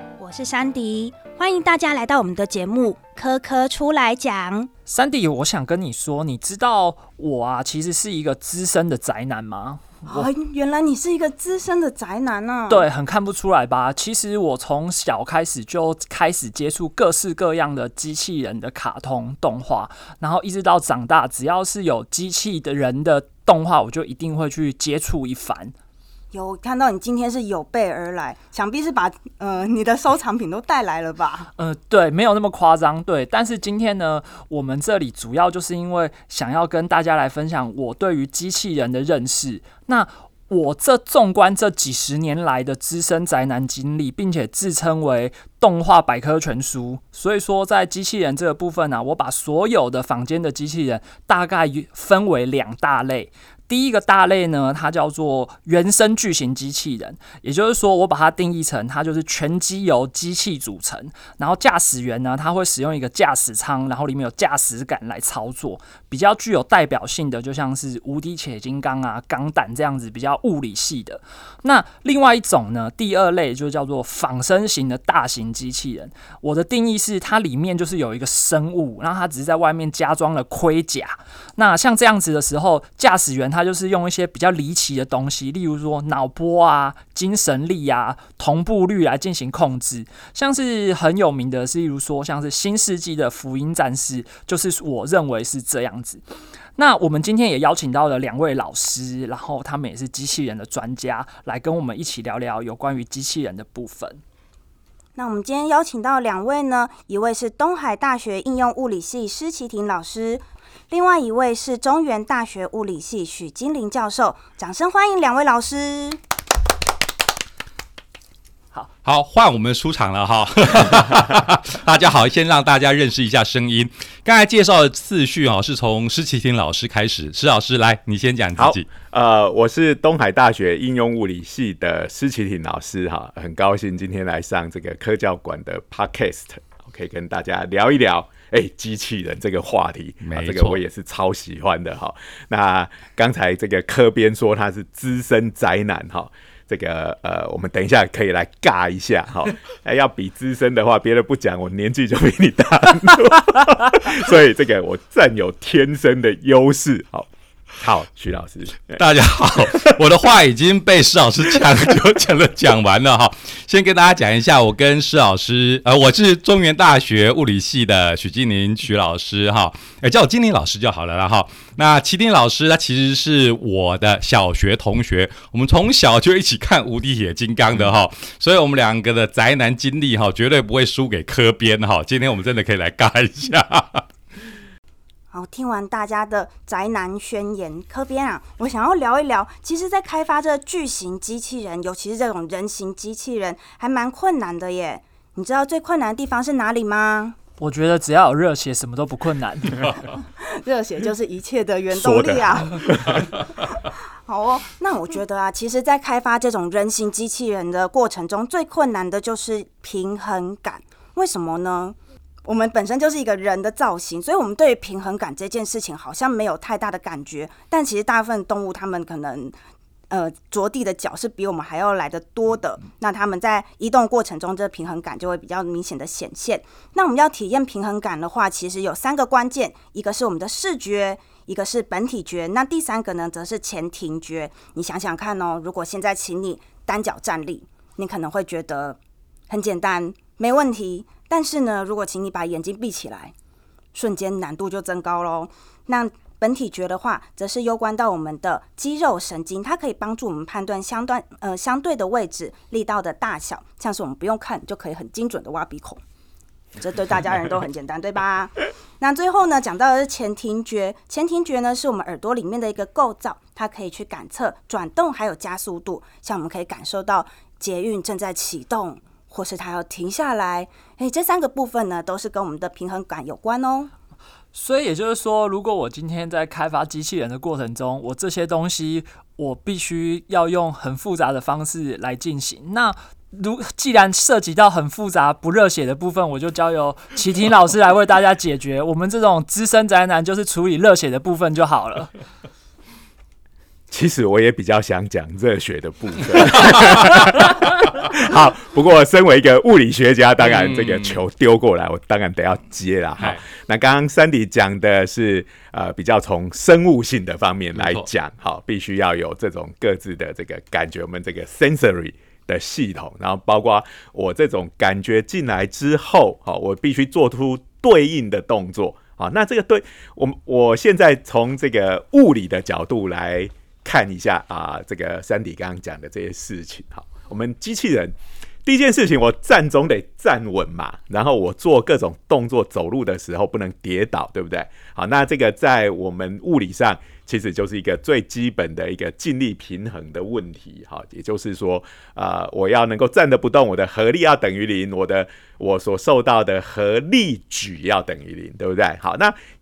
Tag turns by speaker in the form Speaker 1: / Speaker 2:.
Speaker 1: 我是山迪，欢迎大家来到我们的节目《科科出来讲》。
Speaker 2: 山迪，我想跟你说，你知道我啊，其实是一个资深的宅男吗？
Speaker 1: 啊，原来你是一个资深的宅男啊。
Speaker 2: 对，很看不出来吧？其实我从小开始就开始接触各式各样的机器人的卡通动画，然后一直到长大，只要是有机器的人的动画，我就一定会去接触一番。
Speaker 1: 有看到你今天是有备而来，想必是把呃你的收藏品都带来了吧？
Speaker 2: 呃，对，没有那么夸张，对。但是今天呢，我们这里主要就是因为想要跟大家来分享我对于机器人的认识。那我这纵观这几十年来的资深宅男经历，并且自称为动画百科全书，所以说在机器人这个部分呢，我把所有的坊间的机器人大概分为两大类。第一个大类呢，它叫做原生巨型机器人，也就是说，我把它定义成它就是全机由机器组成，然后驾驶员呢，他会使用一个驾驶舱，然后里面有驾驶杆来操作，比较具有代表性的，就像是无敌铁金刚啊、钢弹这样子比较物理系的。那另外一种呢，第二类就叫做仿生型的大型机器人，我的定义是它里面就是有一个生物，然后它只是在外面加装了盔甲。那像这样子的时候，驾驶员他。它就是用一些比较离奇的东西，例如说脑波啊、精神力啊、同步率来进行控制。像是很有名的，是例如说像是新世纪的福音战士，就是我认为是这样子。那我们今天也邀请到了两位老师，然后他们也是机器人的专家，来跟我们一起聊聊有关于机器人的部分。
Speaker 1: 那我们今天邀请到两位呢，一位是东海大学应用物理系施启廷老师。另外一位是中原大学物理系许金玲教授，掌声欢迎两位老师。
Speaker 3: 好，好，换我们出场了哈。大家好，先让大家认识一下声音。刚才介绍的次序哦，是从施启廷老师开始。施老师，来，你先讲自己。
Speaker 4: 呃，我是东海大学应用物理系的施启廷老师哈，很高兴今天来上这个科教馆的 podcast，可以跟大家聊一聊。哎，机器人这个话题，这个我也是超喜欢的哈。那刚才这个科编说他是资深宅男哈，这个呃，我们等一下可以来尬一下哈。哎，要比资深的话，别的不讲，我年纪就比你大，所以这个我占有天生的优势。好。好，徐老师，
Speaker 3: 大家好，我的话已经被施老师讲就讲了讲完了哈。先跟大家讲一下，我跟施老师，呃，我是中原大学物理系的许金玲许老师哈，呃，叫我金玲老师就好了啦哈。那齐丁老师他其实是我的小学同学，我们从小就一起看无敌铁金刚的哈，所以我们两个的宅男经历哈，绝对不会输给科编哈。今天我们真的可以来尬一下。
Speaker 1: 好，听完大家的宅男宣言，科编啊，我想要聊一聊，其实，在开发这巨型机器人，尤其是这种人形机器人，还蛮困难的耶。你知道最困难的地方是哪里吗？
Speaker 2: 我觉得只要有热血，什么都不困难。
Speaker 1: 热血就是一切的原动力啊。好哦，那我觉得啊，其实，在开发这种人形机器人的过程中，最困难的就是平衡感。为什么呢？我们本身就是一个人的造型，所以我们对于平衡感这件事情好像没有太大的感觉。但其实大部分动物，它们可能呃着地的脚是比我们还要来的多的。那它们在移动过程中，这平衡感就会比较明显的显现。那我们要体验平衡感的话，其实有三个关键：一个是我们的视觉，一个是本体觉，那第三个呢，则是前庭觉。你想想看哦，如果现在请你单脚站立，你可能会觉得很简单，没问题。但是呢，如果请你把眼睛闭起来，瞬间难度就增高喽。那本体觉的话，则是攸关到我们的肌肉神经，它可以帮助我们判断相断呃相对的位置、力道的大小，像是我们不用看就可以很精准的挖鼻孔，这对大家人都很简单，对吧？那最后呢，讲到的是前庭觉，前庭觉呢是我们耳朵里面的一个构造，它可以去感测转动还有加速度，像我们可以感受到捷运正在启动。或是它要停下来，诶，这三个部分呢，都是跟我们的平衡感有关哦。
Speaker 2: 所以也就是说，如果我今天在开发机器人的过程中，我这些东西我必须要用很复杂的方式来进行。那如既然涉及到很复杂不热血的部分，我就交由齐婷老师来为大家解决。我们这种资深宅男就是处理热血的部分就好了。
Speaker 4: 其实我也比较想讲热血的部分。好，不过身为一个物理学家，当然这个球丢过来，我当然得要接了哈。那刚刚 Sandy 讲的是呃比较从生物性的方面来讲，好，必须要有这种各自的这个感觉，我们这个 sensory 的系统，然后包括我这种感觉进来之后，好，我必须做出对应的动作。好，那这个对我我现在从这个物理的角度来看一下啊，这个 Sandy 刚刚讲的这些事情，好。我们机器人第一件事情，我站总得站稳嘛，然后我做各种动作，走路的时候不能跌倒，对不对？好，那这个在我们物理上其实就是一个最基本的一个静力平衡的问题，哈，也就是说，啊，我要能够站得不动，我的合力要等于零，我的我所受到的合力举要等于零，对不对？好，那。